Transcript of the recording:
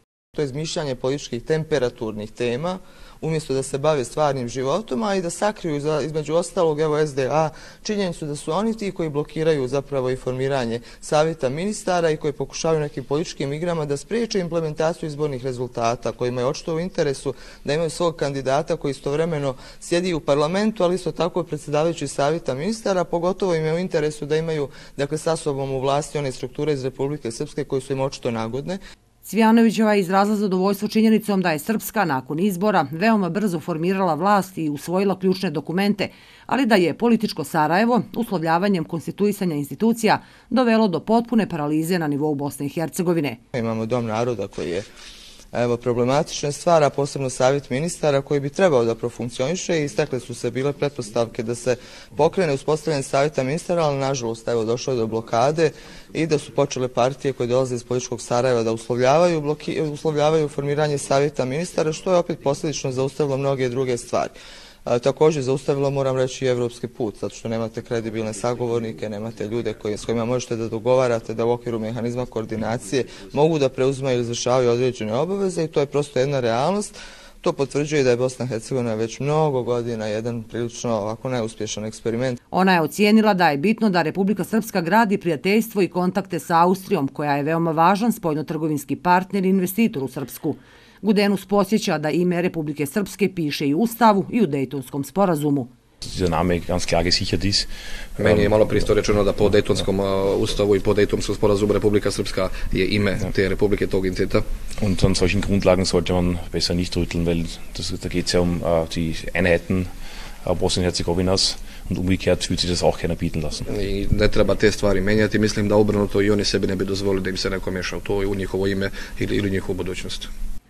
To je izmišljanje političkih temperaturnih tema, umjesto da se bave stvarnim životom, a i da sakriju između ostalog, evo SDA, činjenicu da su oni ti koji blokiraju zapravo informiranje savjeta ministara i koji pokušavaju nekim političkim igrama da spriječe implementaciju izbornih rezultata, kojima je očito u interesu da imaju svog kandidata koji istovremeno sjedi u parlamentu, ali isto tako predsjedavajući savjeta ministara, pogotovo im je u interesu da imaju dakle, sa sobom u vlasti one strukture iz Republike Srpske koje su im očito nagodne. Cvijanovićeva je izrazila zadovoljstvo činjenicom da je Srpska nakon izbora veoma brzo formirala vlast i usvojila ključne dokumente, ali da je političko Sarajevo uslovljavanjem konstituisanja institucija dovelo do potpune paralize na nivou Bosne i Hercegovine. Imamo dom naroda koji je evo, problematične stvara posebno savjet ministara koji bi trebao da profunkcioniše i istakle su se bile pretpostavke da se pokrene uspostavljanje savjeta ministara, ali nažalost evo, došlo je do blokade i da su počele partije koje dolaze iz političkog Sarajeva da uslovljavaju, bloki, uslovljavaju formiranje savjeta ministara, što je opet posljedično zaustavilo mnoge druge stvari također zaustavilo, moram reći, i evropski put, zato što nemate kredibilne sagovornike, nemate ljude koji, s kojima možete da dogovarate da u okviru mehanizma koordinacije mogu da preuzmaju i izvršavaju određene obaveze i to je prosto jedna realnost. To potvrđuje da je Bosna i Hercegovina već mnogo godina jedan prilično ovako neuspješan eksperiment. Ona je ocijenila da je bitno da Republika Srpska gradi prijateljstvo i kontakte sa Austrijom, koja je veoma važan spojno-trgovinski partner i investitor u Srpsku. Gudenus posjeća da ime Republike Srpske piše i u Ustavu i u Dejtonskom sporazumu. Meni je malo pristo rečeno da po Dejtonskom ustavu i po Dejtonskom sporazumu Republika Srpska je ime te Republike tog entiteta. Und an solchen Grundlagen sollte man besser nicht rütteln, weil das, da geht es ja um uh, die Einheiten uh, Bosnien-Herzegovinas und umgekehrt würde sich das auch keiner bieten lassen. I ne treba te stvari menjati, mislim da obrnuto i oni sebi ne bi dozvolili da im se neko meša u to u njihovo ime ili, ili njihovu budućnost.